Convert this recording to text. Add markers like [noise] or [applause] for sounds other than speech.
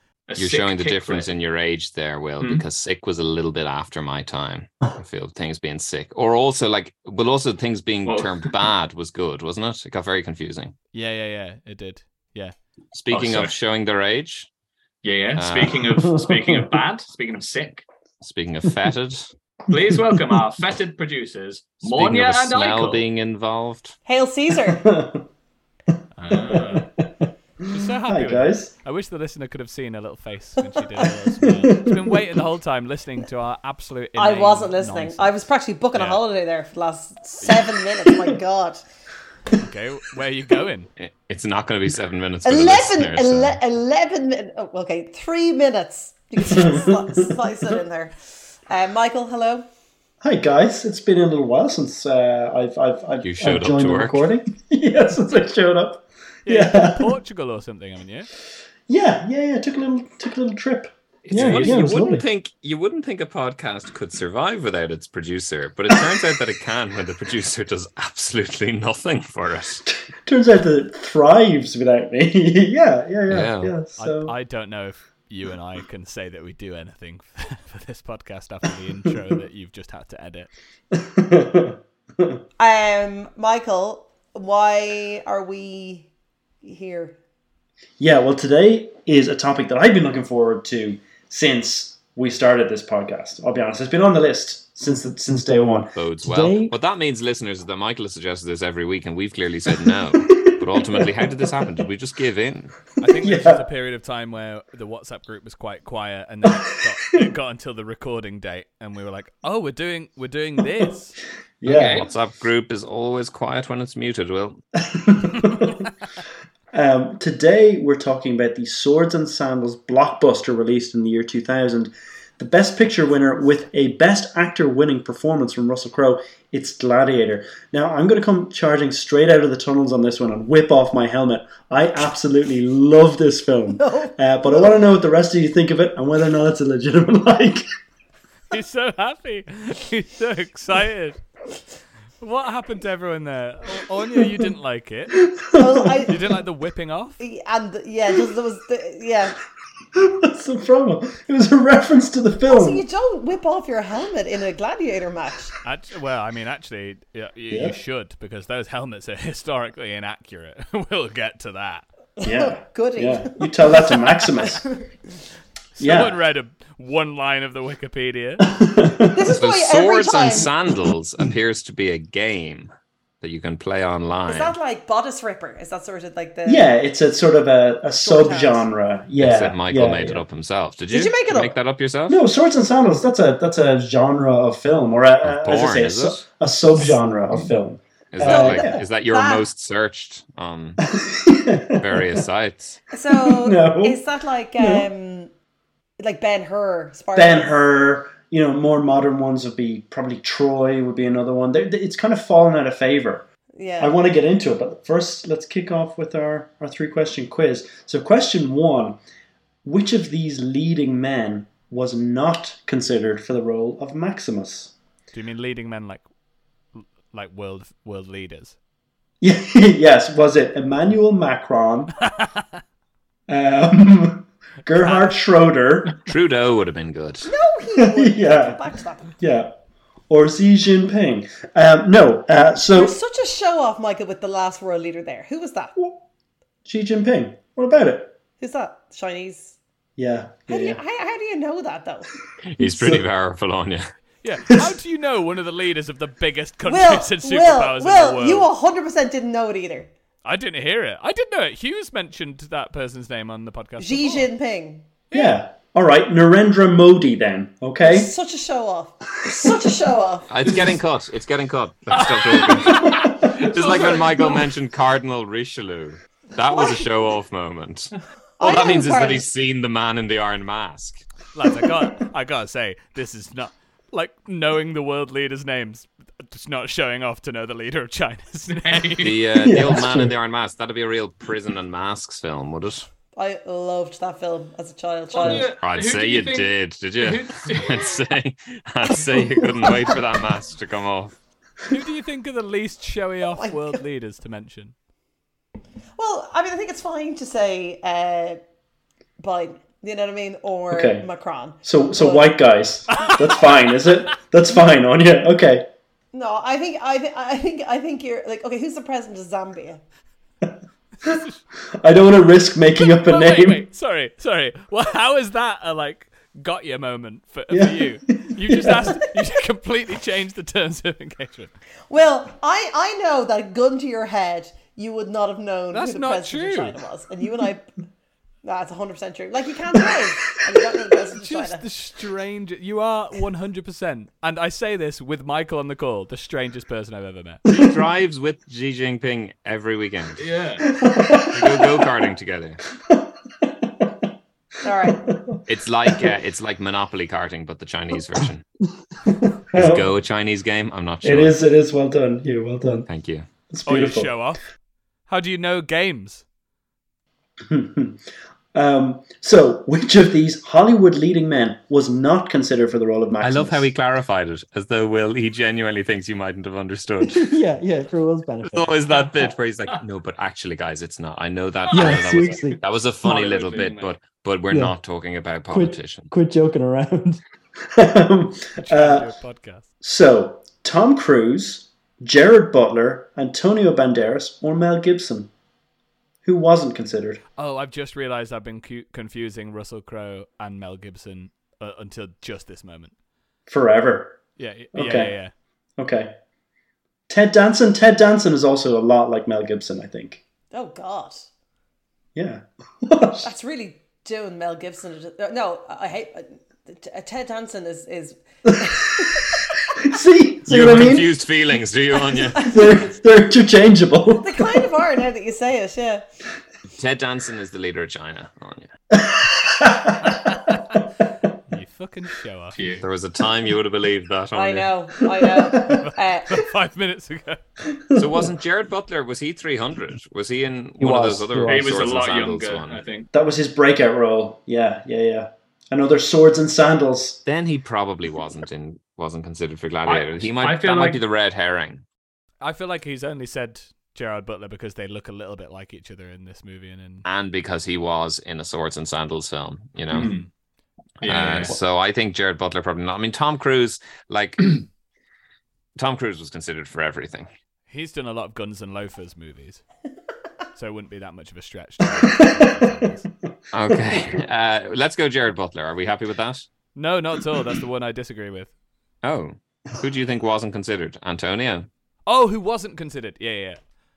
A you're sick showing the kick difference flip. in your age there, Will, Hmm. because sick was a little bit after my [laughs] time. I feel things being sick, or also like, but also things being [laughs] Well- termed bad was good, wasn't it? It got very confusing. yeah, yeah, yeah, it did. Yeah, Oh, Speaking sorry. of showing their age, Yeah, yeah. Ah. [laughs] Speaking of speaking of bad, speaking of sick, [laughs] speaking of fetid, please welcome our fetid producers, speaking Monia of a and smell Michael. being involved. Hail Caesar! Ah. she's so happy. Hi with it. guys. I wish the listener could have seen her little face when she did her little smile. She's been waiting the whole time listening to our absolute. I inane wasn't listening. nonsense. I was practically booking Yeah. a holiday there for the last seven minutes. My God. Okay, where are you going? I- It's not going to be seven minutes. For the 11, listener, so- 11 minutes. Oh, okay, three minutes. You can [laughs] sli- slice it in there. Uh, Michael, hello. Hi guys. It's been a little while since uh, I've I've I've, You showed I've up joined to the work. recording. [laughs] yeah, since I showed up. Yeah, Yeah. you've been to Portugal or something, haven't you? Yeah, yeah, yeah. Took a little took a little trip. It's Yeah, funny, yeah, you it was wouldn't lovely. think you wouldn't think a podcast could survive without its producer, but it turns out that it can when the producer does absolutely nothing for it. Turns out that it thrives without me. [laughs] yeah, yeah, Yeah. yeah, yeah. So I, I don't know if you and I can say that we do anything [laughs] for this podcast after the intro [laughs] that you've just had to edit. Um, Michael, why are we [laughs] here? [laughs] yeah, well, today is a topic that I've been looking forward to since we started this podcast. I'll be honest; it's been on the list since the, since day one. Bodes well. Today- What that means, listeners, is that Michael has suggested this every week, and we've clearly said [laughs] no. but ultimately, how did this happen? Did we just give in? I think this Yeah. was a period of time where the WhatsApp group was quite quiet, and then it got, it [laughs] got until the recording date, and we were like, "Oh, we're doing, we're doing [laughs] this." Yeah. WhatsApp group is always quiet when it's muted. Will Um, today we're talking about the Swords and Sandals blockbuster released in the year 2000. The Best Picture winner with a Best Actor winning performance from Russell Crowe, it's Gladiator. Now I'm going to come charging straight out of the tunnels on this one and whip off my helmet. I absolutely love this film, uh, but I want to know what the rest of you think of it and whether or not it's a legitimate [laughs] like. He's so happy. He's so excited. What happened to everyone there? O- Anya, you didn't like it. You Well, I, didn't like the whipping off. and yeah, just, there was the, yeah. That's the problem. It was a reference to the film. So you don't whip off your helmet in a gladiator match. Act- well, I mean, actually, yeah, you, Yeah. you should because those helmets are [laughs] historically inaccurate. [laughs] we'll get to that. yeah, Goody. yeah. You tell that to Maximus. Someone yeah. read a, one line of [laughs] the Wikipedia. This is so why every swords time. and sandals appears to be a game that you can play online. is that like bodice ripper? Is that sort of like the? Yeah, it's a sort of a, a Short house. subgenre. Yeah, Except Michael yeah, made it yeah. up himself. Did you? Did you make it Make up? that up yourself? No, swords and sandals. That's a that's a genre of film, or a, Of a- as I porn, say, a, is su- it? a subgenre of film. Is that Uh, like yeah. is that your That- most searched on [laughs] various sites? So [laughs] No. is that like um like Ben Hur? Ben Hur. You know, more modern ones would be probably Troy would be another one. They're, they- it's kind of fallen out of favor. Yeah. I want to get into it, but first let's kick off with our our three question quiz. So, question one: Which of these leading men was not considered for the role of Maximus? Do you mean leading men like like world world leaders? [laughs] yes, was it [laughs] Emmanuel Macron, um, [laughs] Gerhard Schroeder, Trudeau would have been good. [laughs] yeah, Back to that. yeah, or Xi Jinping? Um, no, uh, so You're such a show off, Michael, with the last world leader there. Who was that? Xi Jinping. What about it? Who's that? Chinese. Yeah, How yeah, do you yeah. how, how do you know that though? He's pretty powerful on you. Yeah. [laughs] How do you know one of the leaders of the biggest countries [laughs] Will, and Will, superpowers in the Will, world? you 100 percent didn't know it either. I didn't hear it. I didn't know it. Hughes mentioned that person's name on the podcast. Xi Oh. before. Jinping. yeah. All right, Narendra Modi then. Okay. Such a show off. Such a show off. It's getting cut. It's getting cut. Stop talking. It's like when Michael mentioned Cardinal Richelieu. That was a show off moment. [laughs] All I that am means is part- that he's seen the man in the iron mask. Lads, I got I gotta say, this is not like knowing the world leaders' names. It's not showing off to know the leader of China's [laughs] [laughs] name. The uh, the Yeah, old that's man true. in the iron mask. That'd be a real prison and masks film, would it? I loved that film as a Oh, child. What do Child. you- I'd who do say you, think- did, did [laughs] you? who- I'd say I'd say you couldn't wait for that mask to come off. Who do you think are the least showy Oh off world leaders to mention? Well, I mean, I think it's fine to say uh, Biden. You know what I mean, or Okay. Macron. So, so But- white [laughs] guys. That's fine, is it? That's fine, on you. Okay. No, I think I, th- I think I think you're like okay. Who's the president of Zambia? I don't want to risk making up a Well, name. Wait, wait, sorry, sorry. Well, how is that a like got you moment for, Yeah. for [laughs] you? You just asked. You just completely changed the terms of engagement. Well, I I know that gun to your head, you would not have known That's who the not president true. of China was, and you and I. [laughs] That's one hundred percent true. Like you can't say, and you don't know the president of Just China. the strange. You are one hundred percent, and I say this with Michael on the call, the strangest person I've ever met. He drives with Xi Jinping every weekend. They Yeah. go go karting together. All right, It's like uh, it's like Monopoly karting, but the Chinese [laughs] version. Is Go a Chinese game? I'm not sure. It is. It is well done. Hugh. well done. Thank you. It's Oh, you beautiful. show off. How do you know games? [laughs] um, so, which of these Hollywood leading men was not considered for the role of I Maximus? love how he clarified it, as though Will he genuinely thinks you mightn't have [laughs] understood. [laughs] yeah, yeah, for Will's benefit. There's always that bit where he's like, "No, but actually, guys, it's not. I know that. I Yeah, know that, was seriously. a, that was a funny Hollywood little thing, bit, man. but but we're Yeah. not talking about Quit, politicians." quit joking around. [laughs] Trying to Uh, do a podcast. so, Tom Cruise, Jared Butler, Antonio Banderas, or Mel Gibson, who wasn't considered. Oh, I've just realised I've been cu- confusing Russell Crowe and Mel Gibson uh, until just this moment. Forever. Yeah, y- yeah, Okay. yeah, yeah. Okay. Ted Danson. Ted Danson is also a lot like Mel Gibson, I think. oh god, Yeah. [laughs] that's really doing Mel Gibson. a- No, I hate uh, Ted Danson is is see, see You what have I mean? confused feelings, do you, Anya? [laughs] They're, they're interchangeable. [laughs] they kind of are now that you say it. Yeah, Ted Danson is the leader of China, Anya. You fucking show [laughs] off. You. There was a time you would have believed that, Anya. I know, I know. Uh, [laughs] Five minutes ago. So wasn't Jared Butler? Was he three hundred? Was he in He one of was, those other? he He was a Swords and lot Sandals younger, one? I think. That was his breakout role. Yeah, yeah, yeah. Another swords and sandals. [laughs] Then he probably wasn't in. Wasn't considered for Gladiator. I- he I might. That feel might like- be the red herring. I feel like he's only said Gerard Butler because they look a little bit like each other in this movie and in. and because he was in a swords and sandals film, you know. Mhm. Yeah. Uh, so I think Jared Butler probably not. I mean, Tom Cruise, [clears throat] like Tom Cruise was considered for everything. He's done a lot of Guns and Loafers movies, so it wouldn't be that much of a stretch. to- [laughs] Okay, uh, let's go, Jared Butler. Are we happy with that? no, not at all. That's the one I disagree with. Oh, who do you think wasn't considered? Antonio. Oh, who wasn't considered? Yeah, yeah.